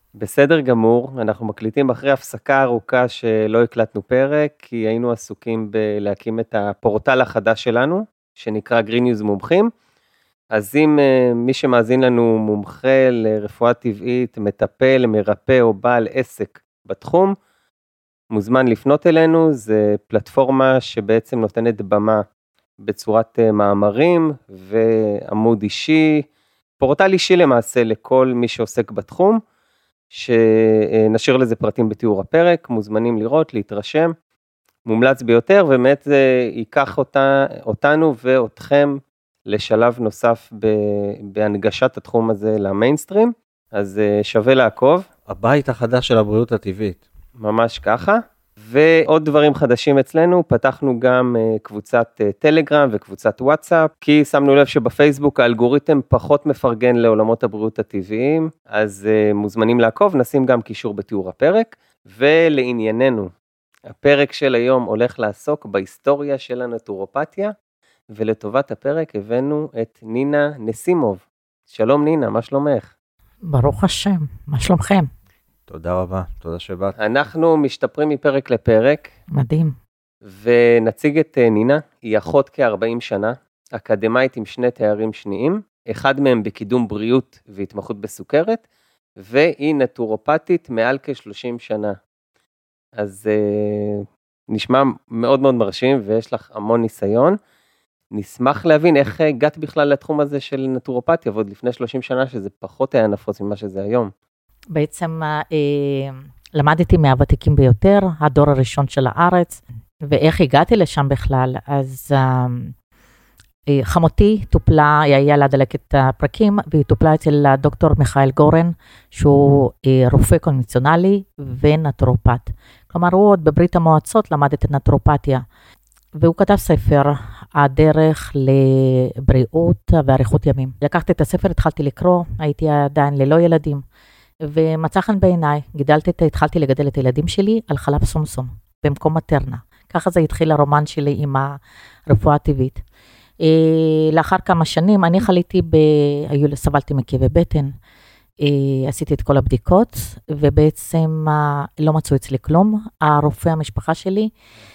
בסדר גמור, אנחנו מקליטים אחרי הפסקה ארוכה שלא הקלטנו פרק, כי היינו עסוקים בלהקים את הפורטל החדש שלנו, שנקרא גרין ניוז מומחים. אז אם uh, מי שמאזין לנו מומחה לרפואה טבעית, מטפל, מרפא או בעל עסק בתחום, מוזמן לפנות אלינו, זה פלטפורמה שבעצם נותנת במה בצורת uh, מאמרים ועמוד אישי, פורטל אישי למעשה לכל מי שעוסק בתחום, שנשאיר לזה פרטים בתיאור הפרק, מוזמנים לראות, להתרשם, מומלץ ביותר, ובאמת זה ייקח אותה, אותנו ואותכם לשלב נוסף בהנגשת התחום הזה למיינסטרים, אז אה, שווה לעקוב. הבית החדש של הבריאות הטבעית. ממש ככה. ועוד דברים חדשים אצלנו, פתחנו גם אה, קבוצת אה, טלגרם וקבוצת וואטסאפ, כי שמנו לב שבפייסבוק האלגוריתם פחות מפרגן לעולמות הבריאות הטבעיים, אז מוזמנים לעקוב, נשים גם קישור בתיאור הפרק. ולענייננו, הפרק של היום הולך לעסוק בהיסטוריה של הנטורופתיה, ולטובת הפרק הבאנו את נינה נסימוב. שלום נינה, מה שלומך? ברוך השם, מה שלומכם? תודה רבה, תודה שבאת. אנחנו משתפרים מפרק לפרק. מדהים. ונציג את אה, נינה, היא אחות כ-40 שנה, אקדמאית עם שני תארים שניים, אחד מהם בקידום בריאות והתמחות בסוכרת, והיא נטורופטית מעל כ-30 שנה. אז uh, נשמע מאוד מאוד מרשים ויש לך המון ניסיון. נשמח להבין איך הגעת בכלל לתחום הזה של נטורופתיה, ועוד לפני 30 שנה שזה פחות היה נפוץ ממה שזה היום. בעצם אה, למדתי מהוותיקים ביותר, הדור הראשון של הארץ, ואיך הגעתי לשם בכלל, אז אה, אה חמותי טופלה, היא היה לה דלקת הפרקים, והיא טופלה אצל הדוקטור מיכאל גורן, שהוא אה, רופא קונבנציונלי ונטורופט. כלומר, הוא עוד בברית המועצות למד את הנטורופתיה. והוא כתב ספר, הדרך לבריאות ואריכות ימים. לקחתי את הספר, התחלתי לקרוא, הייתי עדיין ללא ילדים, ומצא חן בעיניי, גידלתי, התחלתי לגדל את הילדים שלי על חלב סומסום, במקום מטרנה. ככה זה התחיל הרומן שלי עם הרפואה הטבעית. אה, לאחר כמה שנים, אני חליתי, ב... היו, סבלתי מכאבי בטן, אה, עשיתי את כל הבדיקות, ובעצם אה, לא מצאו אצלי כלום. הרופא המשפחה שלי,